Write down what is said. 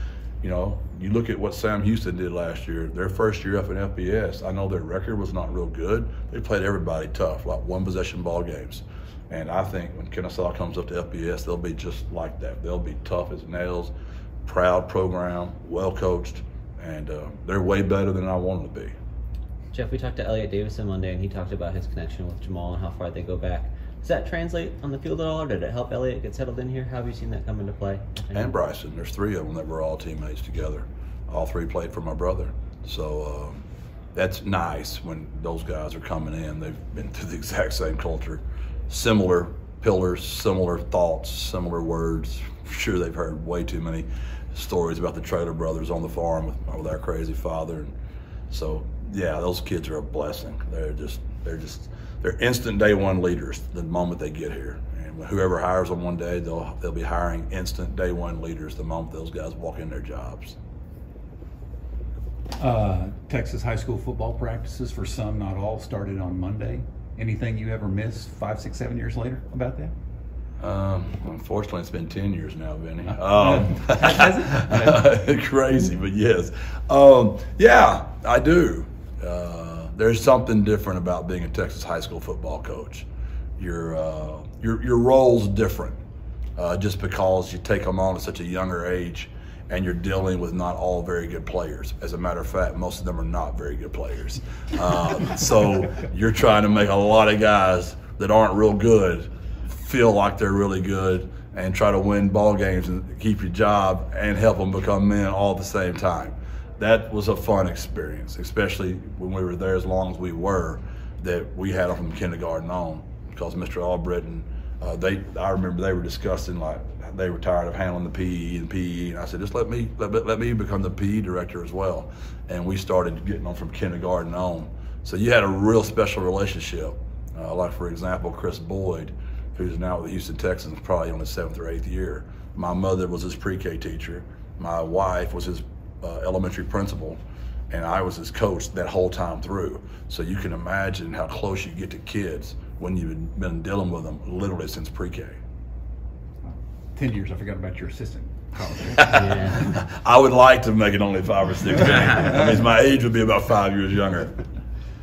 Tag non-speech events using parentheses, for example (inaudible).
You know, you look at what Sam Houston did last year. Their first year up in FBS, I know their record was not real good. They played everybody tough, like one possession ball games. And I think when Kennesaw comes up to FBS, they'll be just like that. They'll be tough as nails, proud program, well coached, and uh, they're way better than I want them to be. Jeff, we talked to Elliot Davison Monday, and he talked about his connection with Jamal and how far they go back. Does that translate on the field at all, or did it help Elliot get settled in here? How have you seen that come into play? And Bryson, there's three of them that were all teammates together. All three played for my brother. So um, that's nice when those guys are coming in. They've been through the exact same culture, similar pillars, similar thoughts, similar words. I'm sure they've heard way too many stories about the Traylor brothers on the farm with, with our crazy father. And so, yeah, those kids are a blessing. They're just, they're just, they're instant day one leaders the moment they get here. And whoever hires them one day, they'll they'll be hiring instant day one leaders the moment those guys walk in their jobs. Uh, Texas high school football practices for some, not all, started on Monday. Anything you ever missed five, six, seven years later about that? Um, unfortunately, it's been ten years now. Uh, (laughs) Um, (laughs) crazy, but yes, um, yeah, I do. Uh, there's something different about being a Texas high school football coach. Your uh, your your role's different, uh, just because you take them on at such a younger age, and you're dealing with not all very good players. As a matter of fact, most of them are not very good players. Um, (laughs) so you're trying to make a lot of guys that aren't real good feel like they're really good and try to win ball games and keep your job and help them become men all at the same time. That was a fun experience, especially when we were there as long as we were, that we had them from kindergarten on because Mr. Albritton, uh, they, I remember they were discussing like they were tired of handling the PE and PE, and I said, just let me let, let me become the PE director as well, and we started getting them from kindergarten on. So you had a real special relationship. Uh, like for example, Kris Boyd, who's now with the Houston Texans, probably on his seventh or eighth year. My mother was his pre-K teacher. My wife was his uh, elementary principal, and I was his coach that whole time through. So you can imagine how close you get to kids when you've been dealing with them literally since pre-K. Ten years. I forgot about your assistant. (laughs) (laughs) Yeah. (laughs) I would like to make it only five or six. that means my age would be about five years younger.